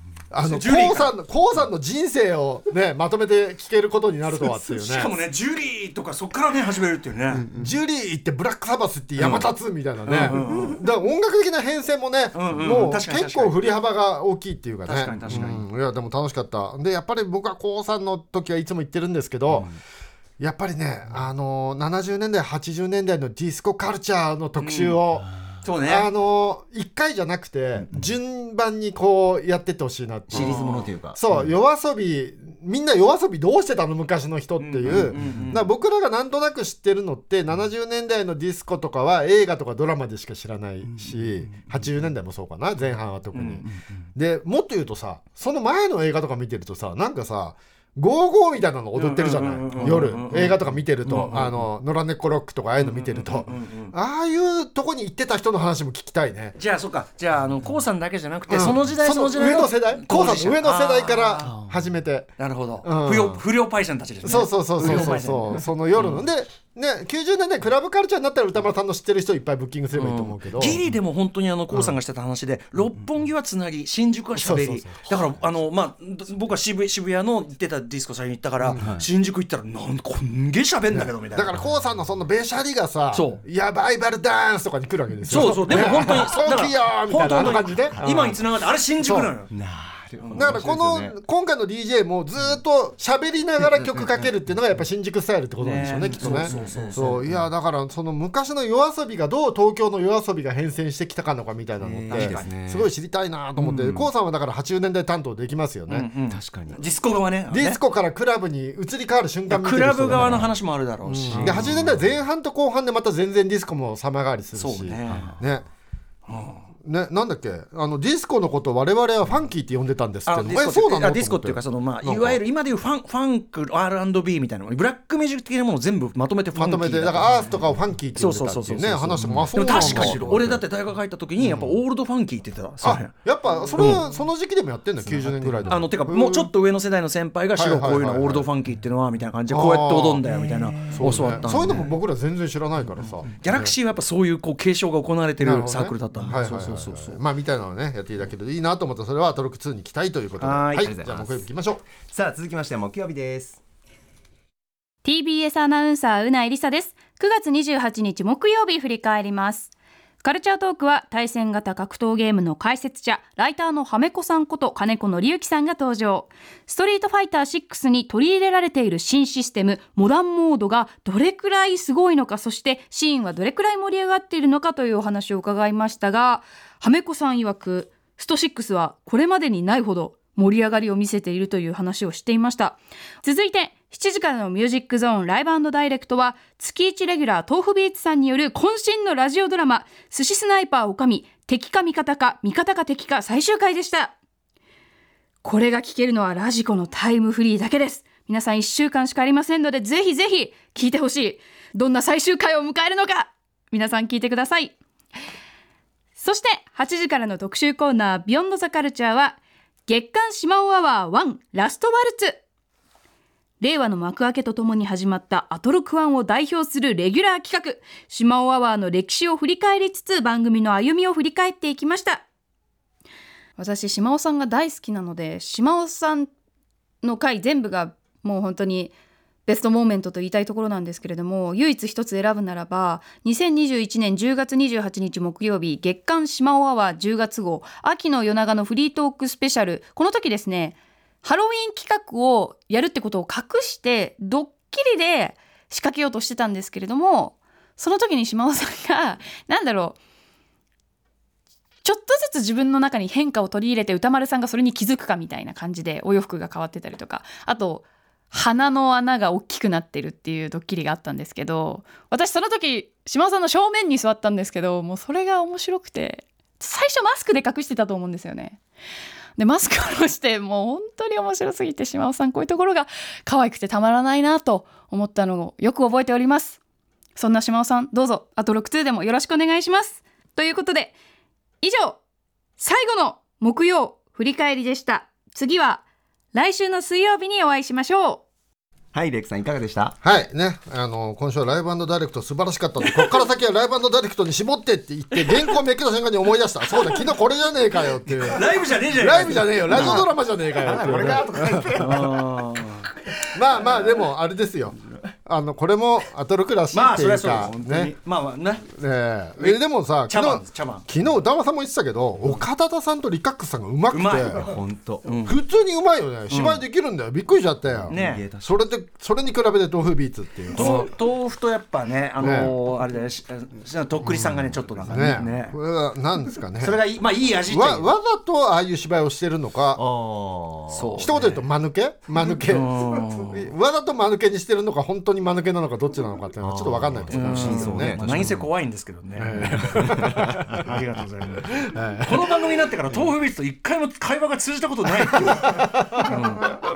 あのジュリーコウさんのコウさんの人生をねまとめて聞けることになるとはっていうね。しかもね、ジュリーとかそっからね、始めるっていうね。ジュリー行ってブラックサバスって山立つみたいなね、だから音楽的な変遷もね、んうんもう確かに結構振り幅が大きいっていうかね確かに確かにうんいやでも楽しかったでやっぱり僕は高3の時はいつも言ってるんですけど、やっぱりね、あのー70年代80年代のディスコカルチャーの特集を、そうあね。のー、1回じゃなくて順番にこうやってってほしいなってシリーズものというかそう、夜遊びみんな夜遊びどうしてたの昔の人っていう,、だから僕らがなんとなく知ってるのって70年代のディスコとかは映画とかドラマでしか知らないし、80年代もそうかな前半は特に。でもっと言うとさその前の映画とか見てるとさなんかさ55みたいなの踊ってるじゃうんうんうんうんうなんい夜映画とか見てるとあの野良猫ロックとかああいうの見てるとああいうとこに行ってた人の話も聞きたいね。じゃあ、そっか。じゃあ、あの、コウさんだけじゃなくて、うんその時代、その時代上の世代当高事者さんの上の世代かあーら始めてなるほどうん。不良、不良パイセンたちですね。そうそうそうそう不良そパうイセンそうその夜の、でね90年代クラブカルチャーになったら歌丸さんの知ってる人いっぱいブッキングすればいいと思うけど、ギリでも本当にあのコウさんがしてた話で、六本木はつなぎ新宿はしゃべそうりそうだからあの、まあ、ど僕は渋い渋谷の行ってたディスコ最に行ったから、新宿行ったらなんこんげえしゃべんだけどみたいだな。からこうさんのそのべしゃりがさそやばいバルダンスとかに来るわけですよそうそうでも本当に そうきよーみたいなあの感じで今に繋がってあれ新宿なのよ。だからこの、今回の DJ もずーっと喋りながら曲かけるっていうのがやっぱ新宿スタイルってことなんでしょうねねきっとねそうそうそうそうそういやだからその昔の夜遊びがどう東京の夜遊びが変遷してきたかのかみたいなのって、すごい知りたいなと思って、こうさんはだから80年代担当できますよね、確かにディスコ側ね。あのねディスコからクラブに移り変わる瞬間見てクるラ人だブ側の話もあるだろうし。で80年代前半と後半でまた全然ディスコも様変わりするしそうねねねなんだっけあのディスコのことを我々はファンキーって呼んでたんですあっのてディスコってえそうなのあディスコっていうかそのまあいわゆる今でいうファンファンク R&B みたいなブラックミュージック的なものを全部まとめてファまンキとーめてだだからアースとかをファンキーって呼んでそたうってそそうそういううねそう話とかもあでそうもなんだ確かに俺だって大学入った時にやっぱオールドファンキーって言ってた。その辺あやっぱそれはその時期でもやってんだ90年ぐらいであのてかもうちょっと上の世代の先輩が「はいは白いはこいうはいいうのはオールドファンキーっていうのは」みたいな感じでこうやって踊んだよみたいな教わったんでそういうのも僕ら全然知らないからさギャラクシーはやっぱそういうこう継承が行われてるなるほどねサークルだったんはでいはいそはういはいそうそうそうまあみたいなのねやっていただけるといいなと思ったらそれはトロック2に期待ということでははいいありがとうございますじゃあ木曜日行きましょうさあ続きましては木曜日です TBS アナウンサーうないりさです9月28日木曜日振り返りますカルチャートークは対戦型格闘ゲームの解説者ライターのハメ子さんこと金子紀之さんが登場ストリートファイター6に取り入れられている新システムモダンモードがどれくらいすごいのかそしてシーンはどれくらい盛り上がっているのかというお話を伺いましたがハメ子さん曰くスト6はこれまでにないほど盛り上がりを見せているという話をしていました続いて7時からのミュージックゾーンライブダイレクトは月1レギュラー豆腐ビーツさんによる渾身のラジオドラマ「寿司スナイパーおかみ敵か味方か味方か敵か」最終回でしたこれが聞けるのはラジコのタイムフリーだけです皆さん1週間しかありませんのでぜひぜひ聞いてほしいどんな最終回を迎えるのか皆さん聞いてくださいそして8時からの特集コーナービヨンドザカルチャーは月刊島尾アワー1ラストワルツ令和の幕開けとともに始まったアトロクワンを代表するレギュラー企画島尾アワーの歴史を振り返りつつ番組の歩みを振り返っていきました私島尾さんが大好きなので島尾さんの回全部がもう本当にベストモーメントと言いたいところなんですけれども唯一一つ選ぶならば2021年10月28日木曜日月刊島尾アワー10月号秋の夜長のフリートークスペシャルこの時ですねハロウィン企画をやるってことを隠してドッキリで仕掛けようとしてたんですけれどもその時に島尾さんがなんだろうちょっとずつ自分の中に変化を取り入れて歌丸さんがそれに気づくかみたいな感じでお洋服が変わってたりとかあと鼻の穴が大きくなってるっていうドッキリがあったんですけど私その時島尾さんの正面に座ったんですけどもうそれが面白くて最初マスクで隠してたと思うんですよね。でマスクを下ろしてもう本当に面白すぎて島尾さんこういうところが可愛くてたまらないなと思ったのをよく覚えておりますそんな島尾さんどうぞあと6-2でもよろしくお願いしますということで以上最後の木曜振り返りでした次は来週の水曜日にお会いしましょうはいレックさんいかがでしたはいね、あの今週はライブダイレクト素晴らしかったんで、ここから先はライブダイレクトに絞ってって言って、原稿めくった瞬間に思い出した、そうだ、昨日これじゃねえかよっていう、 ライブじゃねえじゃんライブじゃねえよ、ラジオドラマじゃねえかよっていうね、 まあまあ、でもあれですよ、あのこれもアトロクらしいまっあてそいりゃうそうです本か、当にね。まあまあねねええでもさ、茶昨番日茶番昨日歌丸さんも言ってたけど、岡田さんとリカックさんがうまくうまいて、本当、普通にうまいよね、芝居できるんだよ、びっくりしちゃったよ。ねそれでそれに比べて豆腐ビーツっていうこのと豆腐とやっぱねあのーあれだよししとっくりさんがねちょっとなんかねねねこれは何ですかねそれがいいまあいい味っていわうわざとああいう芝居をしてるのかああそう一言言うと間抜け間抜け わざと間抜けにしてるのか本当に間抜けなのかどっちなのかっていうのはちょっと分かんないところかもしれないですようんねまあ何せ怖いんですけどね。 ありがとうございます。この番組になってから豆腐ビーツと一回も会話が通じたことない っていううん